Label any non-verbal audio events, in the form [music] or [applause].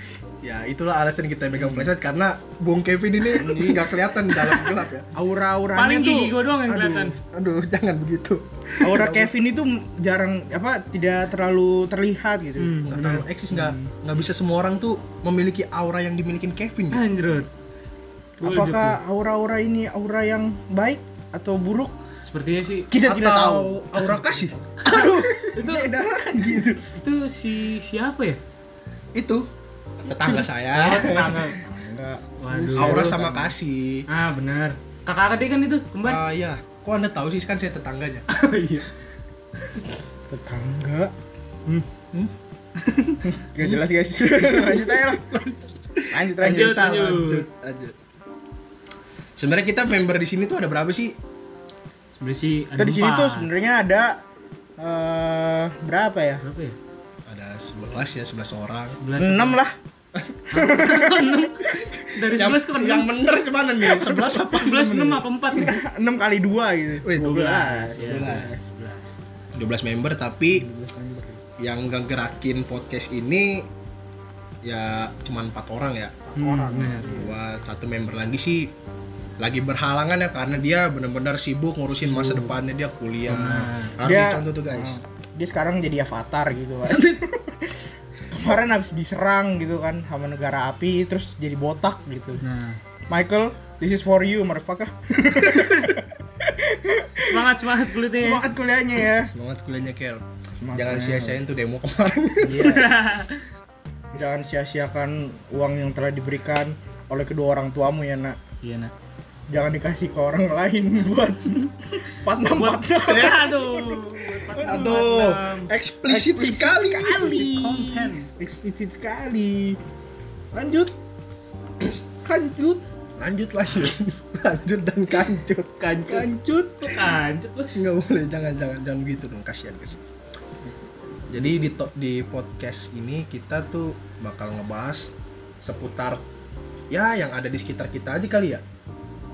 Ya itulah alasan kita megang flashlight karena Bung Kevin [laughs] ini nggak kelihatan di dalam gelap ya. aura auranya Paling gigi tuh gua doang yang kelihatan. Aduh, aduh jangan begitu. aura Kevin itu jarang apa tidak terlalu terlihat gitu Hmm, Nggak bener. terlalu eksis nggak nggak bisa semua orang tuh memiliki aura yang dimiliki Kevin. Gitu. Anjrot. Gua hidup Eh. apakah aura-aura ini aura yang baik atau buruk nih. Sepertinya sih kita tidak tahu Atau aura kasih. itu beda lagi itu itu si siapa ya? Itu tetangga [laughs] saya. Tetangga. Tetangga. Waduh. Ah. Aura sama kasih. Ah benar. Kakak adik kan itu kembar. Ah iya. Kok anda tahu sih kan saya tetangganya. Iya. tetangga Hmm. gak jelas guys [laughs] lanjut aja lah lanjut Lanjut, lanjut lanjut, lanjut. lanjut, sebenarnya kita member di sini tuh ada berapa sih Sebenarnya sih ada Kita Kan di sini empat. tuh sebenarnya ada eh berapa ya? berapa ya? ada 11 ya 11 orang 11 6 lah. Kok enam? Dari yang, 11 ke enam? yang bener gimana nih 11 apa 11 6 apa ya? 4 nih? 6 kali 2 gitu. Wih, Iya. 12. 12. 12 member tapi yang ngegerakin podcast ini ya cuman empat orang ya 12. Orang. gua satu member lagi sih lagi berhalangan ya karena dia benar-benar sibuk ngurusin masa depannya dia kuliah Benar. harus Dia- Nah. dicontoh tuh guys Dia sekarang jadi avatar gitu [laughs] kan. Kemarin habis diserang gitu kan sama negara api terus jadi botak gitu. Nah, Michael, this is for you, motherfucker. semangat semangat kulitnya. Semangat kuliahnya ya. semangat kuliahnya Kel Semangat Iya. jangan kuliahnya. sia-siain tuh demo kemarin Iya. Jangan sia-siakan uang yang telah diberikan oleh kedua orang tuamu ya, Nak. [laughs] Iya nak. Jangan dikasih ke orang lain [laughs] buat patnam Buat [laughs] patnam. aduh. Aduh, eksplisit, Eksplisit sekali. Konten. eksplisit sekali lanjut lanjut Lanjut, lanjut, [laughs] lanjut dan kancut. Kancut. lanjut Tuh kancut bos. Nggak boleh, jangan, jangan, jangan begitu dong. Kasihan, kasihan. Jadi di to- di podcast ini kita tuh bakal ngebahas seputar ya yang ada di sekitar kita aja kali ya.